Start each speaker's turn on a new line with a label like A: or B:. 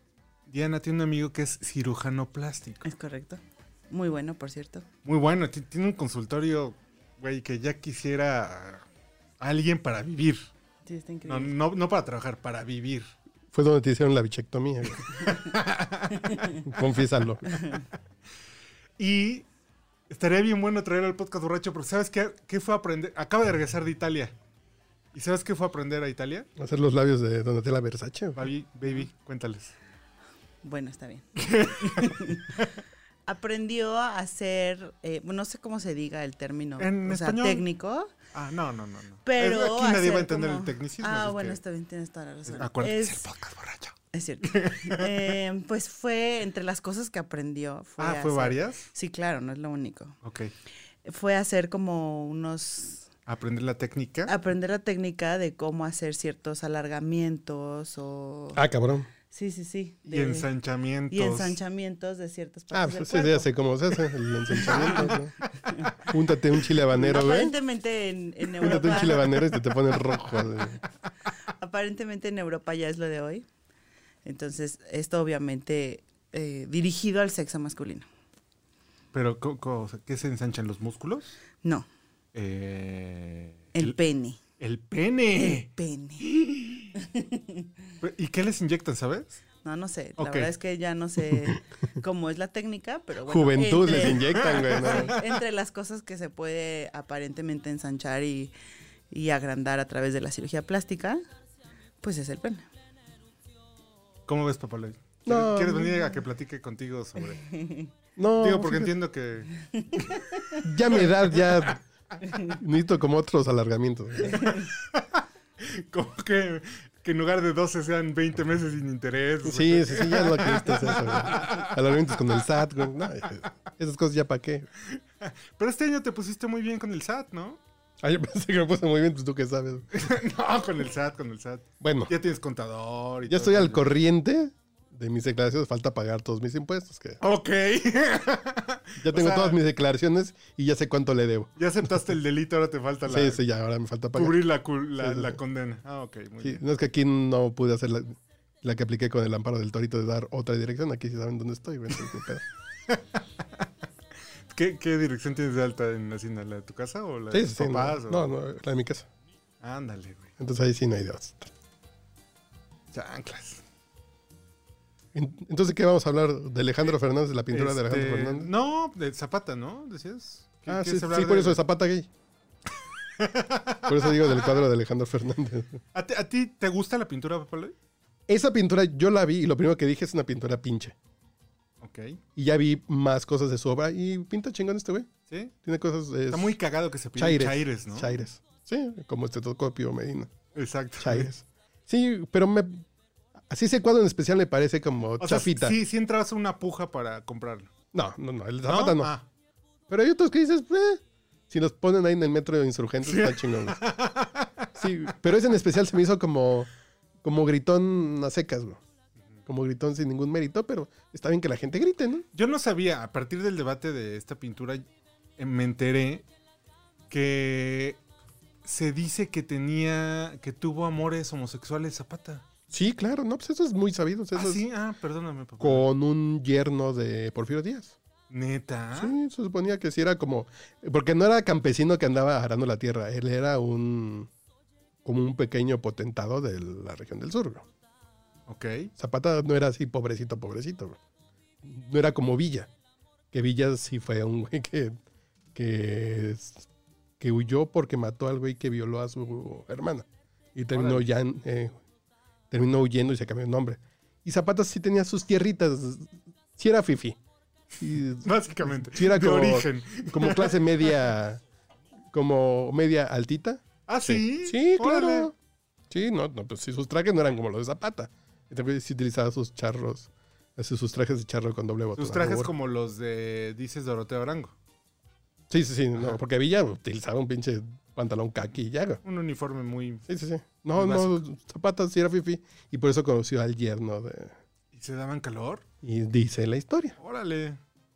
A: Diana tiene un amigo que es cirujano plástico.
B: Es correcto. Muy bueno, por cierto.
A: Muy bueno, ti- tiene un consultorio, güey, que ya quisiera alguien para vivir.
B: Sí, está
A: No,
B: increíble.
A: no, no para trabajar, para vivir.
C: Fue donde te hicieron la bichectomía. Confiésalo.
A: Y estaría bien bueno traer al podcast borracho, porque ¿sabes qué, qué fue a aprender? Acaba de regresar de Italia. ¿Y sabes qué fue a aprender a Italia?
C: Hacer los labios de Donatella Versace. güey.
A: Baby, baby cuéntales.
B: Bueno, está bien. Aprendió a hacer, eh, no sé cómo se diga el término,
A: En
B: o sea,
A: español.
B: técnico,
A: Ah, no, no, no. no.
B: pero...
A: Es- Aquí nadie
B: hacer
A: va a entender
B: como-
A: el tecnicismo.
B: Ah,
A: así es
B: bueno,
A: que-
B: está bien, tienes toda la razón.
A: Acuérdate, es...
B: Es-
A: el podcast borracho.
B: Es cierto. Eh, pues fue entre las cosas que aprendió. Fue
A: ah,
B: a
A: ¿fue
B: hacer-
A: varias?
B: Sí, claro, no es lo único.
A: Ok.
B: Fue hacer como unos.
A: Aprender la técnica.
B: Aprender la técnica de cómo hacer ciertos alargamientos o.
C: Ah, cabrón.
B: Sí, sí, sí.
A: y
B: de-
A: ensanchamientos.
B: y ensanchamientos de ciertas
C: Ah,
B: partes.
C: pues
B: del
C: se
B: cuerpo.
C: hace como se hace. El ensanchamiento. ¿no? Júntate un chile habanero, güey.
B: Aparentemente en, en
C: Júntate un
B: Europa.
C: chile habanero y se te pone rojo. güey.
B: aparentemente en Europa ya es lo de hoy. Entonces, esto obviamente eh, dirigido al sexo masculino.
A: Pero, co- co- o sea, ¿qué se ensanchan los músculos?
B: No,
A: Eh,
B: el pene.
A: el
B: El
A: pene.
B: pene.
A: ¿Y qué les inyectan, sabes?
B: No, no sé. La
A: Ok.
B: verdad es que ya no sé cómo es la técnica, pero bueno.
C: Juventud les
B: entre-
C: inyectan, güey. ¿no?
B: Sí, entre las cosas que se puede aparentemente ensanchar y, y agrandar a través de la cirugía plástica, pues es el pene.
A: ¿Cómo ves, papá Luis?
C: No.
A: ¿Quieres venir a que platique contigo sobre...?
C: No,
A: Digo, porque
C: fíjate,
A: entiendo que...
C: ya mi edad ya necesito como otros alargamientos.
A: Como que, que en lugar de 12 sean 20 meses sin interés. güey.
C: Sí, sí, sí, ya lo que necesito es eso. güey. Alargamientos con el SAT, güey. No, esas cosas ya para qué.
A: Pero este año te pusiste muy bien con el SAT, ¿no?
C: Ah, yo pensé que me puse muy bien, pues tú qué sabes.
A: no, con el SAT, con el SAT.
C: Bueno,
A: Ya tienes contador y todo
C: ya estoy
A: el
C: al
A: rollo.
C: corriente de mis declaraciones. Falta pagar todos mis impuestos. Que
A: Ok.
C: ya
A: O
C: tengo
A: sea,
C: todas mis declaraciones y ya sé cuánto le debo.
A: Ya aceptaste el delito, ahora te falta la,
C: Sí, sí, ya ahora me falta pagar.
A: cubrir la, cul- la,
C: Sí, sí,
A: la
C: sí.
A: condena. Ah, ok, muy
C: Sí,
A: bien.
C: no es que aquí no pude hacer la, la que apliqué con el amparo del torito de dar otra dirección. Aquí sí saben dónde estoy. güey, entonces, ni pedo.
A: ¿Qué, qué dirección tienes de alta en la Hacienda? ¿La de tu casa o la de
C: Sí,
A: tus
C: sí, no,
A: papás? o-
C: no, no, la de mi casa.
A: Ándale, güey.
C: Entonces ahí sí no hay dos.
A: Chanclas.
C: Entonces, ¿qué vamos a hablar de Alejandro Fernández, de la pintura de Alejandro
A: Eh, Este,
C: Fernández?
A: No, de Zapata, ¿no? Decías. ¿Qué-
C: Ah, sí,
A: quieres
C: sí,
A: hablar
C: por
A: de-
C: eso de Zapata gay. Por eso digo del cuadro de Alejandro Fernández.
A: ¿A ti, a ti te gusta la pintura, papá Luis?
C: Esa pintura yo la vi y lo primero que dije es una pintura pinche.
A: Ok.
C: Y ya vi más cosas de su obra y pinta chingón este güey.
A: ¿Sí?
C: Tiene cosas... es-
A: Está muy cagado que se pide
C: chaires,
A: chaires, ¿no?
C: chaires. Sí, como este Tocopio Medina.
A: Exacto.
C: Chaires. Sí, pero me... Así ese cuadro en especial me parece como
A: O sea,
C: chafita.
A: sí, sí entrabas a una puja para comprarlo.
C: No, no, no, el de Zapata no.
A: Ah,
C: Pero hay otros que dices, "Eh, si los ponen ahí en el metro de insurgentes,
A: Sí.
C: está chingón. güey". Sí, pero ese en especial se me hizo como, como gritón a secas, güey. Como gritón sin ningún mérito, pero está bien que la gente grite, ¿no?
A: Yo no sabía, a partir del debate de esta pintura, eh, me enteré que se dice que tenía, que tuvo amores homosexuales Zapata.
C: Sí, claro, no, pues eso es muy sabido. o sea,
A: Ah,
C: eso es
A: sí, ah, perdóname, papá.
C: con un yerno de Porfirio Díaz.
A: Neta.
C: Sí, se suponía que sí era como. Porque no era campesino que andaba arando la tierra, él era un. como un pequeño potentado de la región del sur, güey.
A: Ok.
C: Zapata no era así pobrecito, pobrecito. bro. No era como Villa. Que Villa sí fue un güey que, que, es- que huyó porque mató al güey que violó a su hermana. Y terminó,
A: Órale.
C: ya, en- eh, terminó huyendo y se cambió el nombre. Y Zapata sí tenía sus tierritas. Sí era fifi. Y
A: Básicamente.
C: Sí, era
A: de
C: como-
A: origen.
C: como clase media. Como media altita.
A: Ah, sí.
C: Sí,
A: Órale.
C: claro. Sí, no, no, pues sí, sus trajes no eran como los de Zapata. Y también sí utilizaba sus charros, así, sus trajes de charro con doble botón.
A: Sus trajes
C: Bueno,
A: como los de, dices, Dorotea Arango.
C: Sí, sí, sí, no,
A: Ajá.
C: porque Villa utilizaba un pinche pantalón kaki y ya, güey.
A: Un uniforme muy...
C: Sí, sí, sí. No,
A: Muy
C: no, Zapata sí era fifi. Y por eso conoció al yerno de...
A: ¿Y se daban calor?
C: Y dice la historia.
A: Órale.